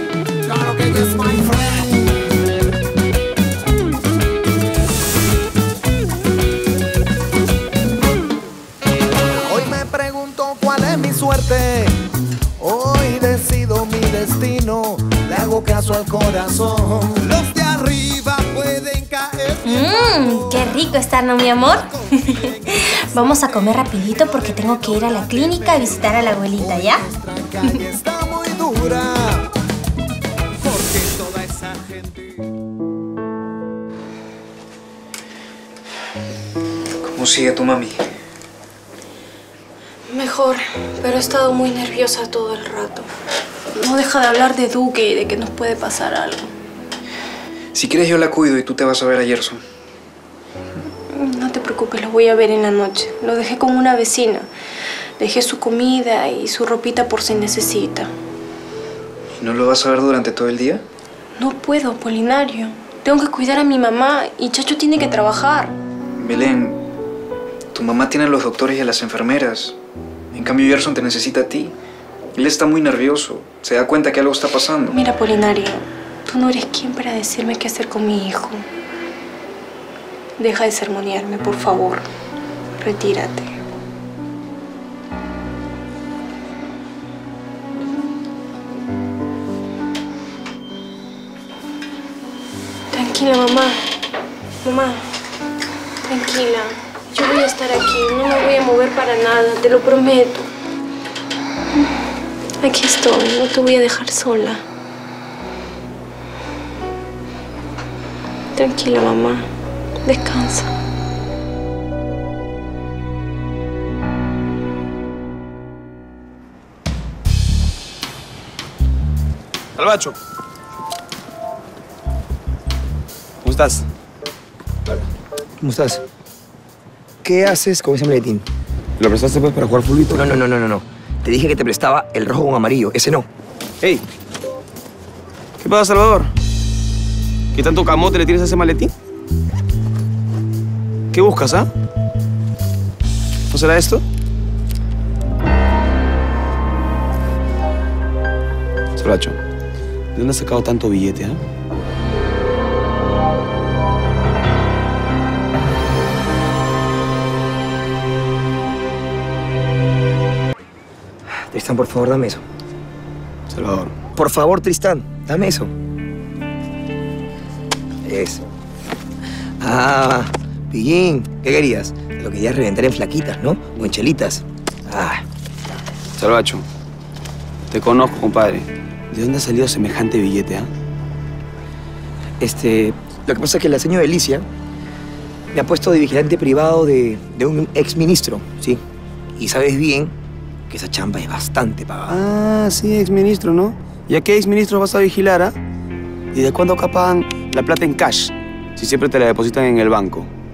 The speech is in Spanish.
Claro que es my friend. Hoy me pregunto cuál es mi suerte. Hoy decido mi destino. Le hago caso al corazón. Los de arriba pueden caer. Mmm, qué rico está, ¿no, mi amor? Vamos a comer rapidito porque tengo que ir a la clínica a visitar a la abuelita, ¿ya? Porque toda esa gente. ¿Cómo sigue tu mami? Mejor, pero he estado muy nerviosa todo el rato. No deja de hablar de Duque y de que nos puede pasar algo. Si quieres yo la cuido y tú te vas a ver a Gerson. No te preocupes, lo voy a ver en la noche. Lo dejé con una vecina. Dejé su comida y su ropita por si necesita. ¿Y no lo vas a ver durante todo el día? No puedo, Apolinario. Tengo que cuidar a mi mamá y Chacho tiene que trabajar. Belén, tu mamá tiene a los doctores y a las enfermeras. En cambio, Gerson te necesita a ti. Él está muy nervioso. Se da cuenta que algo está pasando. Mira, Apolinario, tú no eres quien para decirme qué hacer con mi hijo. Deja de sermonearme, por favor. Retírate. Tranquila, mamá. Mamá, tranquila. Yo voy a estar aquí. No me voy a mover para nada, te lo prometo. Aquí estoy, no te voy a dejar sola. Tranquila, mamá. Descansa. Salvacho. ¿Cómo estás? ¿Cómo estás? ¿Qué haces con ese maletín? ¿Lo prestaste pues para jugar fulbito? No, no, no, no, no, no. Te dije que te prestaba el rojo con amarillo. Ese no. ¡Ey! ¿Qué pasa, Salvador? ¿Qué tanto camote le tienes a ese maletín? ¿Qué buscas, ah? ¿No será esto? Salvacho, ¿de dónde has sacado tanto billete, ah? Tristán, por favor, dame eso. Salvador. Por favor, Tristán, dame eso. Eso. Ah, Pillín, ¿qué querías? Lo querías reventar en flaquitas, ¿no? O en chelitas. Ah, Salvacho, te conozco, compadre. ¿De dónde ha salido semejante billete, ah? este... Lo que pasa es que la señora Delicia me ha puesto de vigilante privado de, de un exministro, ¿sí? Y sabes bien que esa chamba es bastante pagada. Ah, sí, exministro, ¿no? ¿Y a qué exministro vas a vigilar, ah? ¿Y de cuándo capan la plata en cash? Si siempre te la depositan en el banco.